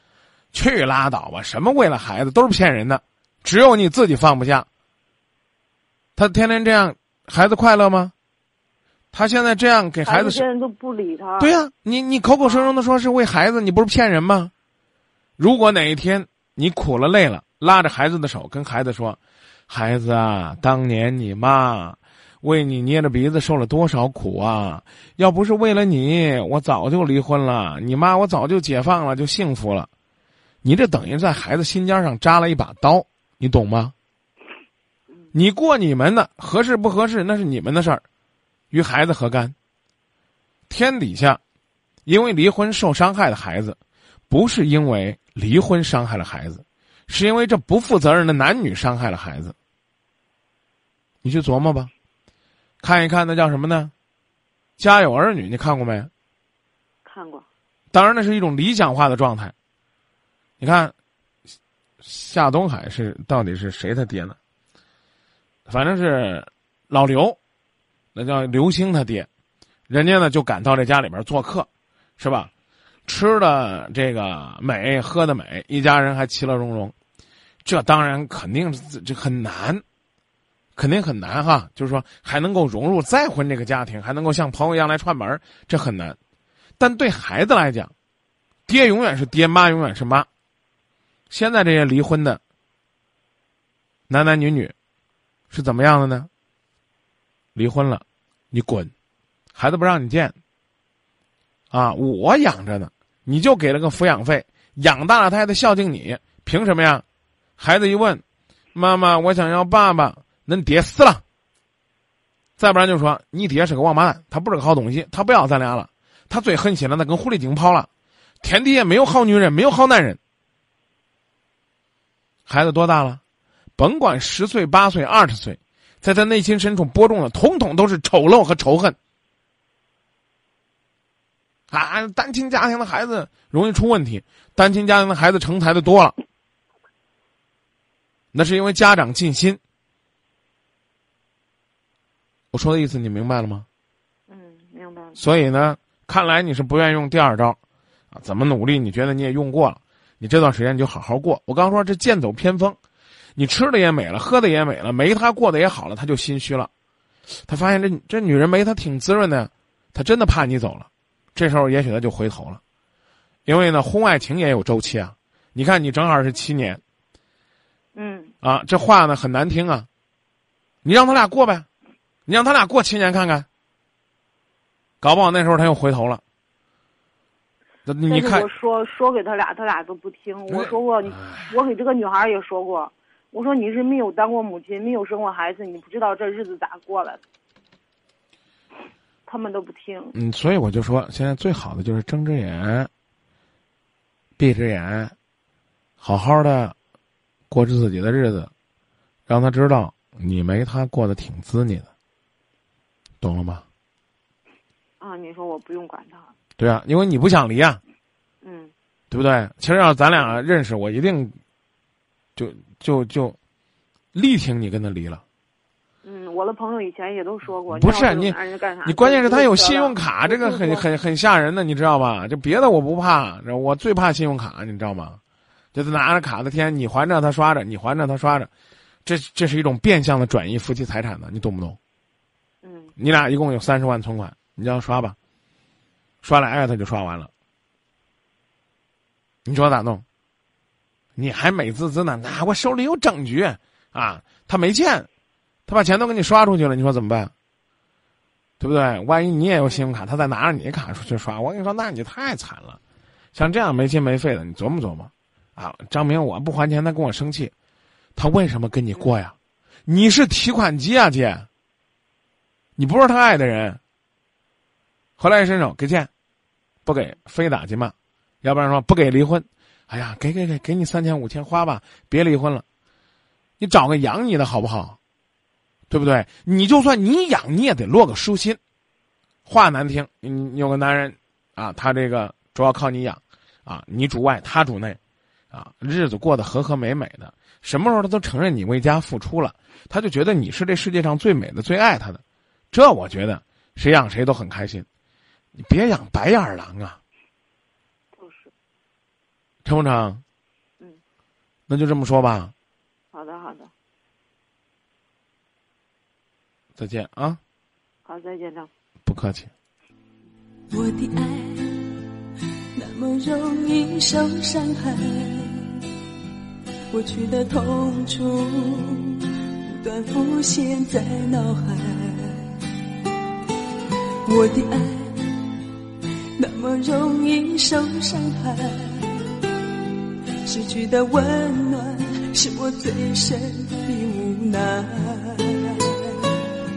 去拉倒吧！什么为了孩子都是骗人的，只有你自己放不下。他天天这样，孩子快乐吗？他现在这样给孩子，现在都不理他。对呀，你你口口声声的说是为孩子，你不是骗人吗？如果哪一天你苦了累了，拉着孩子的手跟孩子说：“孩子啊，当年你妈。”为你捏着鼻子受了多少苦啊！要不是为了你，我早就离婚了。你妈我早就解放了，就幸福了。你这等于在孩子心尖上扎了一把刀，你懂吗？你过你们的，合适不合适那是你们的事儿，与孩子何干？天底下，因为离婚受伤害的孩子，不是因为离婚伤害了孩子，是因为这不负责任的男女伤害了孩子。你去琢磨吧。看一看，那叫什么呢？家有儿女，你看过没？看过。当然，那是一种理想化的状态。你看，夏东海是到底是谁他爹呢？反正是老刘，那叫刘星他爹。人家呢就赶到这家里边做客，是吧？吃的这个美，喝的美，一家人还其乐融融。这当然肯定这很难。肯定很难哈，就是说还能够融入再婚这个家庭，还能够像朋友一样来串门，这很难。但对孩子来讲，爹永远是爹，妈永远是妈。现在这些离婚的男男女女是怎么样的呢？离婚了，你滚，孩子不让你见。啊，我养着呢，你就给了个抚养费，养大了他还得孝敬你，凭什么呀？孩子一问，妈妈，我想要爸爸。恁爹死了，再不然就说你爹是个王八蛋，他不是个好东西，他不要咱俩了，他最狠心了，那跟狐狸精跑了，天底下没有好女人，没有好男人。孩子多大了？甭管十岁、八岁、二十岁，在他内心深处播种的，统统都是丑陋和仇恨。啊，单亲家庭的孩子容易出问题，单亲家庭的孩子成才的多了，那是因为家长尽心。我说的意思你明白了吗？嗯，明白了。所以呢，看来你是不愿意用第二招，啊，怎么努力？你觉得你也用过了，你这段时间你就好好过。我刚说这剑走偏锋，你吃的也美了，喝的也美了，没他过得也好了，他就心虚了。他发现这这女人没他挺滋润的，他真的怕你走了。这时候也许他就回头了，因为呢，婚外情也有周期啊。你看你正好是七年，嗯啊，这话呢很难听啊。你让他俩过呗，你让他俩过七年看看，搞不好那时候他又回头了。那你看，我说说给他俩，他俩都不听。我说过，我给这个女孩也说过，我说你是没有当过母亲，没有生过孩子，你不知道这日子咋过来的。他们都不听。嗯，所以我就说，现在最好的就是睁只眼，闭只眼，好好的过着自己的日子，让他知道你没他过得挺滋腻的，懂了吗？啊，你说我不用管他。对啊，因为你不想离啊，嗯，对不对？其实要咱俩认识，我一定就就就力挺你跟他离了。嗯，我的朋友以前也都说过。不是你，你关键是他有信用卡，这个很很很吓人的，你知道吧？就别的我不怕，我最怕信用卡，你知道吗？就是拿着卡的天，你还着他刷着，你还着他刷着，这这是一种变相的转移夫妻财产的，你懂不懂？嗯。你俩一共有三十万存款，你让他刷吧。刷来个他就刷完了，你说咋弄？你还美滋滋呢？那我手里有证据啊！他没钱，他把钱都给你刷出去了，你说怎么办？对不对？万一你也有信用卡，他再拿着你卡出去刷，我跟你说，那你太惨了。像这样没心没肺的，你琢磨琢磨啊！张明，我不还钱，他跟我生气，他为什么跟你过呀？你是提款机啊，姐！你不是他爱的人。回来一伸手给钱。不给非打即骂，要不然说不给离婚。哎呀，给给给，给你三千五千花吧，别离婚了。你找个养你的好不好？对不对？你就算你养，你也得落个舒心。话难听，你有个男人啊，他这个主要靠你养啊，你主外，他主内啊，日子过得和和美美的。什么时候他都承认你为家付出了，他就觉得你是这世界上最美的、最爱他的。这我觉得谁养谁都很开心。你别养白眼狼啊！就是，成不成？嗯，那就这么说吧。好的，好的。再见啊！好，再见，张。不客气。我的爱那么容易受伤害，过去的痛楚不断浮现在脑海。我的爱。那么容易受伤害，失去的温暖是我最深的无奈。